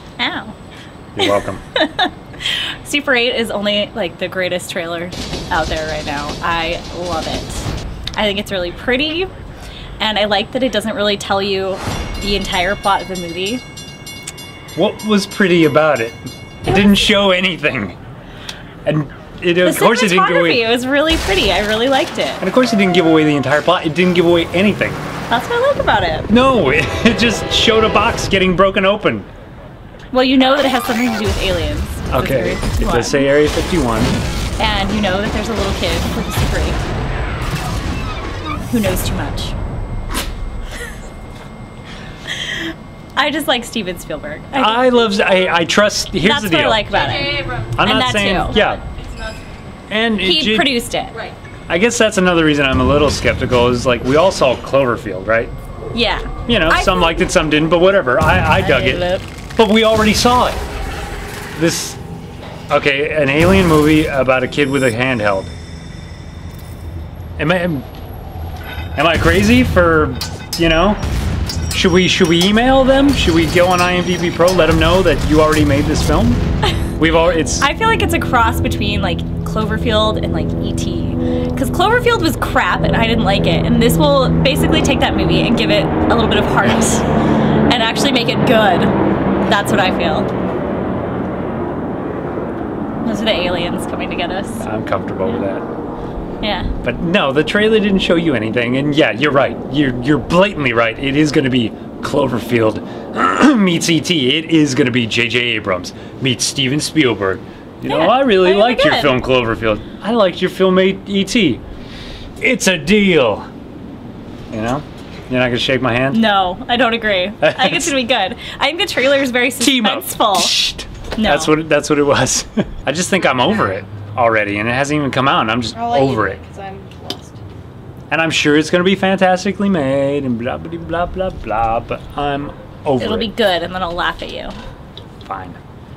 Ow. You're welcome. Super 8 is only like the greatest trailer out there right now. I love it. I think it's really pretty, and I like that it doesn't really tell you the entire plot of the movie. what was pretty about it? It didn't show anything. And it, of course it didn't give away. was really pretty. I really liked it. And of course it didn't give away the entire plot. It didn't give away anything. That's what I like about it. No, it, it just showed a box getting broken open. Well, you know that it has something to do with aliens. Okay, Area it does say Area 51. And you know that there's a little kid with a Super 8 who knows too much. I just like Steven Spielberg. I I love. I, I trust. Here's that's the deal. That's what. I like about it. I'm and not that saying. too. Yeah, and He did- produced it. Right. I guess that's another reason I'm a little skeptical. Is like we all saw Cloverfield, right? Yeah. You know, I some liked it, some didn't, but whatever. I, I dug hated it. But we already saw it. This, okay, an alien movie about a kid with a handheld. Am I, am, am I crazy for, you know? Should we should we email them? Should we go on IMDb Pro, let them know that you already made this film? We've all It's I feel like it's a cross between like Cloverfield and like E.T. Because Cloverfield was crap and I didn't like it. And this will basically take that movie and give it a little bit of heart and actually make it good. That's what I feel. Those are the aliens coming to get us. I'm comfortable with that. Yeah. But no, the trailer didn't show you anything. And yeah, you're right. You're you're blatantly right. It is going to be Cloverfield meets ET. It is going to be J.J. Abrams meets Steven Spielberg. You know, Yeah, I really that'd liked your good. film Cloverfield. I liked your film E.T. It's a deal. You know, you're not gonna shake my hand. No, I don't agree. I think it's gonna be good. I think the trailer is very Team up. suspenseful. No. That's what that's what it was. I just think I'm over it already, and it hasn't even come out. And I'm just I'll over it. it. 'cause I'm lost. And I'm sure it's going to be fantastically made and blah blah blah blah blah. But I'm over It'll it. Will be good, and then I'll laugh at you. fine.